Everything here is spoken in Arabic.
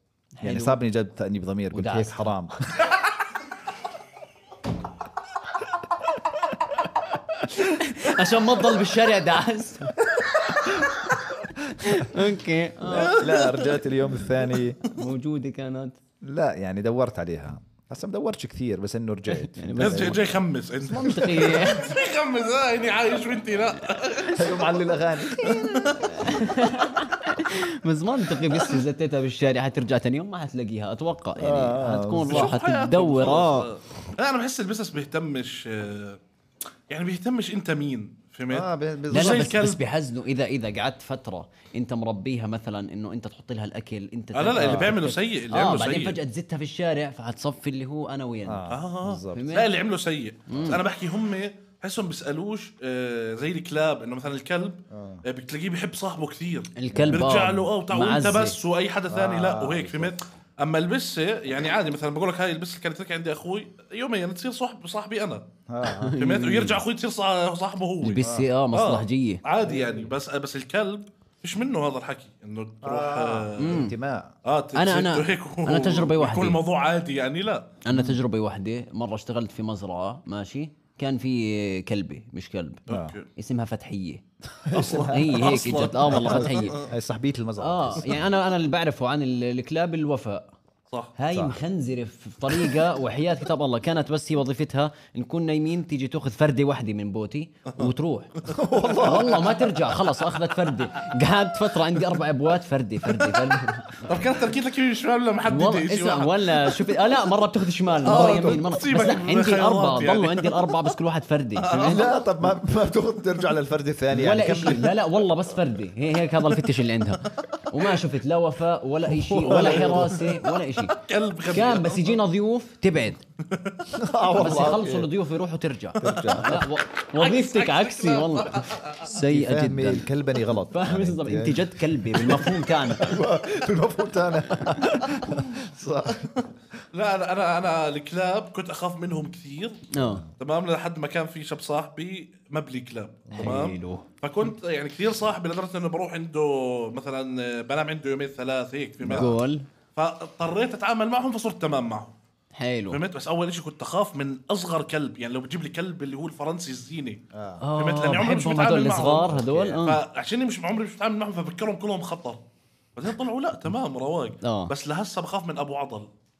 يعني حلو. صابني جد تأنيب ضمير قلت ودعست. هيك حرام عشان ما تضل بالشارع دعس اوكي آه. لا رجعت اليوم الثاني موجوده كانت لا يعني دورت عليها هسا ما دورتش كثير بس انه رجعت يعني بس جاي جاي خمس انت منطقيه جاي خمس آه، اني عايش وانت لا حلو معلي الاغاني بس منطقي بس إذا زتيتها بالشارع حترجع ثاني يوم ما حتلاقيها اتوقع يعني آه، حتكون شوف راحت حياتهم تدور خلاص. اه لا انا بحس البسس بيهتمش آه، يعني بيهتمش انت مين فهمت؟ اه ب- لا زي لا بالضبط بس, بس الكلب. بحزنوا اذا اذا قعدت فتره انت مربيها مثلا انه انت تحط لها الاكل انت آه لا لا اللي تاكل. بيعمله سيء اللي اه بيعمله بعدين سيء فجاه تزتها في الشارع فحتصفي اللي هو انا وينك آه. اه بالضبط. فهمت؟ لا اللي عمله سيء بس انا بحكي هم بحسهم بيسالوش آه، زي الكلاب انه مثلا الكلب آه، بتلاقيه بيحب صاحبه كثير الكلب، بيرجع آه، له اه وتعا- وانت معزة. آه. بس واي حدا ثاني لا وهيك فهمت اما البسه يعني عادي مثلا بقول لك هاي البسه اللي كانت هيك عندي اخوي يوميا تصير صاحب صاحبي انا آه. فهمت ويرجع اخوي تصير صاح- صاحبه هو البس آه. اه مصلحجيه عادي يعني بس بس الكلب فيش منه هذا الحكي انه تروح آه. اه, انتماء آه تت- أنا- أنا- هيك و- أنا تجربة يكون واحدة. الموضوع عادي يعني لا انا تجربه واحده مره اشتغلت في مزرعه ماشي كان في كلبه مش كلب آه. أوكي. اسمها فتحيه اصلا هي هيك اجت اه والله فتحيه آه، هاي صاحبيه المزرعه اه يعني انا انا اللي بعرفه عن ال- الكلاب الوفاء صح هاي صح. مخنزره في طريقه وحياه كتاب الله كانت بس هي وظيفتها نكون نايمين تيجي تاخذ فرده واحده من بوتي وتروح والله والله ما ترجع خلص اخذت فرده قعدت فتره عندي اربع ابوات فرده فرده فرده طب طيب، كانت تركيتك يمين شمال لما حد والله يجي اسمع واحد. ولا شوف آه لا مره بتاخذ شمال مره يمين مره بس تصيبك لا عندي بالخيارات الاربعه يعني. ضلوا عندي الاربعه بس كل واحد فرده فهمت؟ آه، لا طب ما ما بتاخذ ترجع للفرد الثاني يعني ولا كم شيء لا لا والله بس فردي هي هيك هذا الفتش اللي عندها وما شفت لا وفاء ولا أي شيء ولا حراسه ولا شيء كلب غبي كان بس يجينا ضيوف تبعد آه، والله. بس يخلصوا الضيوف يروحوا ترجع لا و- وظيفتك عكسي والله سيئه فهمي جدا الكلبني غلط فاهم بالضبط انت يعني جد كلبي بالمفهوم كان في المفروض انا صح لا انا انا انا الكلاب كنت اخاف منهم كثير اه تمام لحد ما كان في شاب صاحبي مبلي كلاب حلو. تمام فكنت يعني كثير صاحبي لدرجه انه بروح عنده مثلا بنام عنده يومين ثلاث هيك في جول فاضطريت اتعامل معهم فصرت تمام معهم حلو فهمت بس اول شيء كنت اخاف من اصغر كلب يعني لو بتجيب لي كلب اللي هو الفرنسي الزينه اه فهمت؟ لأني عمري مش بحبهم متعامل هذول معهم. الصغار هذول آه. فعشان مش عمري مش بتعامل معهم فبفكرهم كلهم خطر بعدين طلعوا لا تمام رواق آه. بس لهسه بخاف من ابو عضل